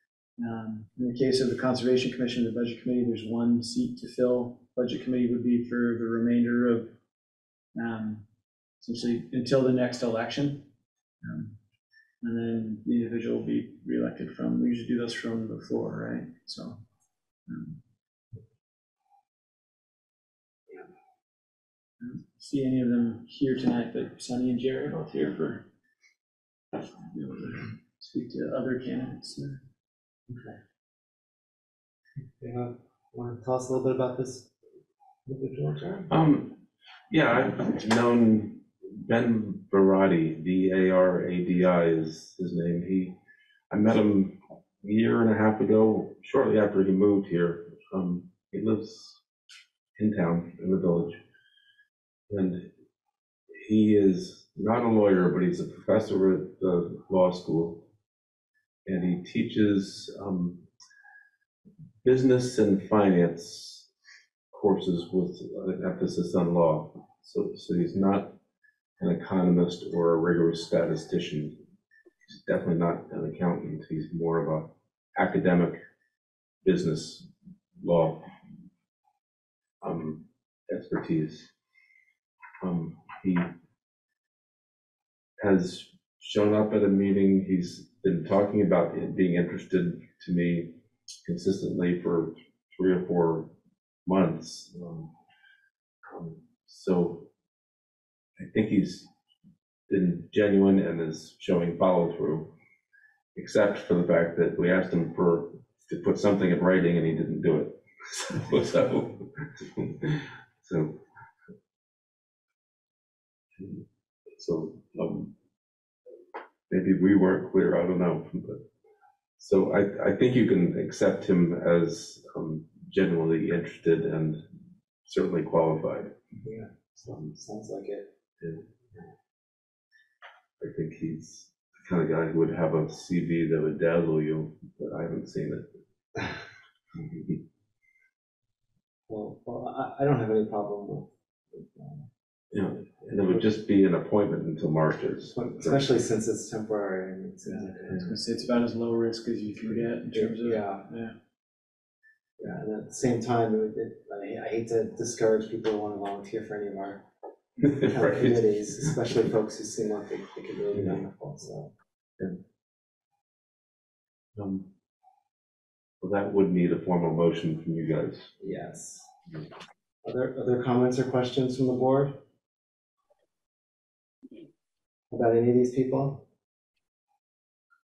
Um, In the case of the Conservation Commission, and the Budget Committee, there's one seat to fill. Budget Committee would be for the remainder of, um, essentially, until the next election. Um, and then the individual will be reelected from, we usually do those from the floor, right? So. um. I don't See any of them here tonight, but Sonny and Jerry are both here for, be able to speak to other candidates. Okay. You want to tell us a little bit about this individual, Jerry? Um, yeah, I've known Ben Varadi, V A R A D I is his name. He, I met him a year and a half ago, shortly after he moved here. Um, he lives in town, in the village. And he is not a lawyer, but he's a professor at the law school. And he teaches, um, business and finance courses with an emphasis on law. So, so he's not an economist or a rigorous statistician. He's definitely not an accountant. He's more of a academic business law um, expertise. Um, he has shown up at a meeting. He's been talking about being interested to me consistently for three or four months. Um, um, So I think he's been genuine and is showing follow through, except for the fact that we asked him for, to put something in writing and he didn't do it. So, so, so. So, um, maybe we weren't clear, I don't know, but, so I, I think you can accept him as, um, genuinely interested and certainly qualified. Yeah, sounds, sounds like it. I think he's the kind of guy who would have a CV that would dazzle you, but I haven't seen it. Well, well, I, I don't have any problem with, with, um, Yeah, and it would just be an appointment until March is. especially since it's temporary and it's. I was gonna say, it's about as low risk as you can get in terms of, Yeah, yeah. yeah, and at the same time, it, it- I, I hate to discourage people who want to volunteer for any of our town Right. committees, especially folks who seem like they, they could really be wonderful, so. Um, Well, that would need a formal motion from you guys. Yes. Other, other comments or questions from the board? About any of these people?